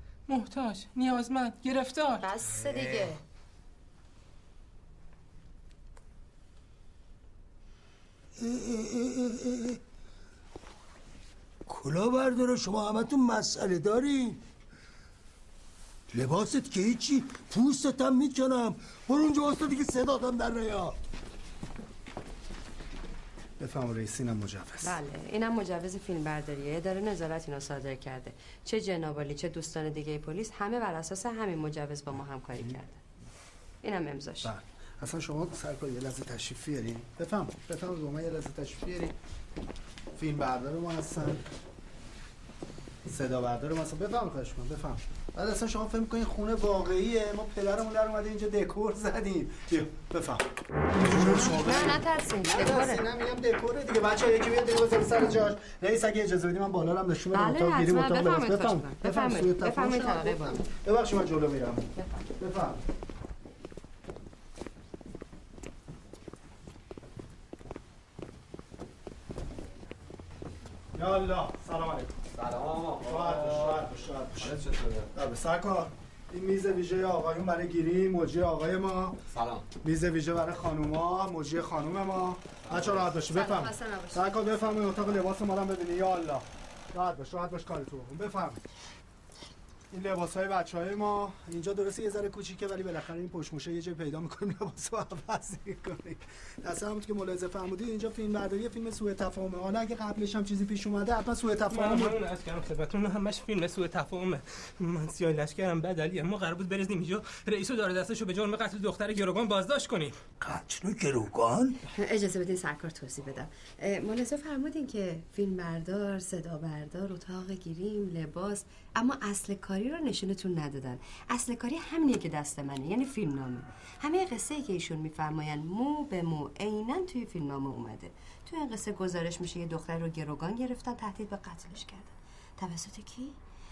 محتاج نیازمند گرفتار. بس دیگه. کلا برداره شما همتون مسئله دارین لباست که هیچی پوستتم می‌کنم. برو اونجا واسه دیگه صداتم در نیاد بفهم رئیس اینم مجوز. بله اینم مجوز فیلم برداریه. اداره نظارت اینو صادر کرده. چه جنابالی چه دوستان دیگه پلیس همه بر اساس همین مجوز با ما همکاری کرده. اینم امضاش. بله. اصلا شما سرکار یه لحظه تشریف بیارین بفهم بفهم من یه لحظه تشریف بیارین فیلم بردار ما هستن. صدا بردار ما هستن. بفهم خواهش کنم. بفهم بعد اصلا شما فکر می‌کنین خونه واقعیه؟ ما پدرمون در اومده اینجا دکور زدیم. بیا بفهم. نه نترسین دکوره نه میگم دکوره دیگه. بچه‌ها یکی بیاد دیگه بذار سر جاش. رئیس اگه اجازه بدی من بالا رو هم نشون بدم بله، اتاق گیریم حتما. اتاق بفهم بفهم. طبقه بالا. ببخشید من جلو میرم. بفهم یا الله. سلام علیکم. سلام. آقا. بله، سرکار این میز ویژه آقایون برای گیری موجی آقای ما. سلام. میز ویژه برای خانوما موجی خانوم ما. بچه راحت باشی بفهم. سرکار بفهمید اتاق لباس ما رو ببینی یا الله. راحت باش راحت باش کارتون بکن بفهمید این لباس های بچه های ما. اینجا درسته یه ذره کوچیکه ولی بالاخره این پشت موشه یه جای پیدا می‌کنیم لباس رو عوض می‌کنیم. اصلا همونطور که ملاحظه فرمودید. اینجا فیلم برداری فیلم سوء تفاهمه. حالا اگه قبلش هم چیزی پیش اومده حتما سوء من تفاهم همون از کردم خدمتتون. همش فیلم سوء تفاهمه. من سیاه لشکرم بدلیه ما قرار بود بریزیم اینجا. رئیسو داره دستشو به جرم قتل دختر گروگان بازداشت کنیم. قتل گروگان؟ اجازه بدین سرکار توضیح بدم. ملاحظه فرمودین که فیلم بردار صدا بردار اتاق گیریم لباس. اما اصل کاری رو نشونتون ندادن. اصل کاری همینیه که دست منه یعنی فیلم نامه همه قصه ای که ایشون میفرماین مو به مو عینا توی فیلم نامه اومده. توی این قصه گزارش میشه یه دختر رو گروگان گرفتن تهدید به قتلش کردن. توسط کی؟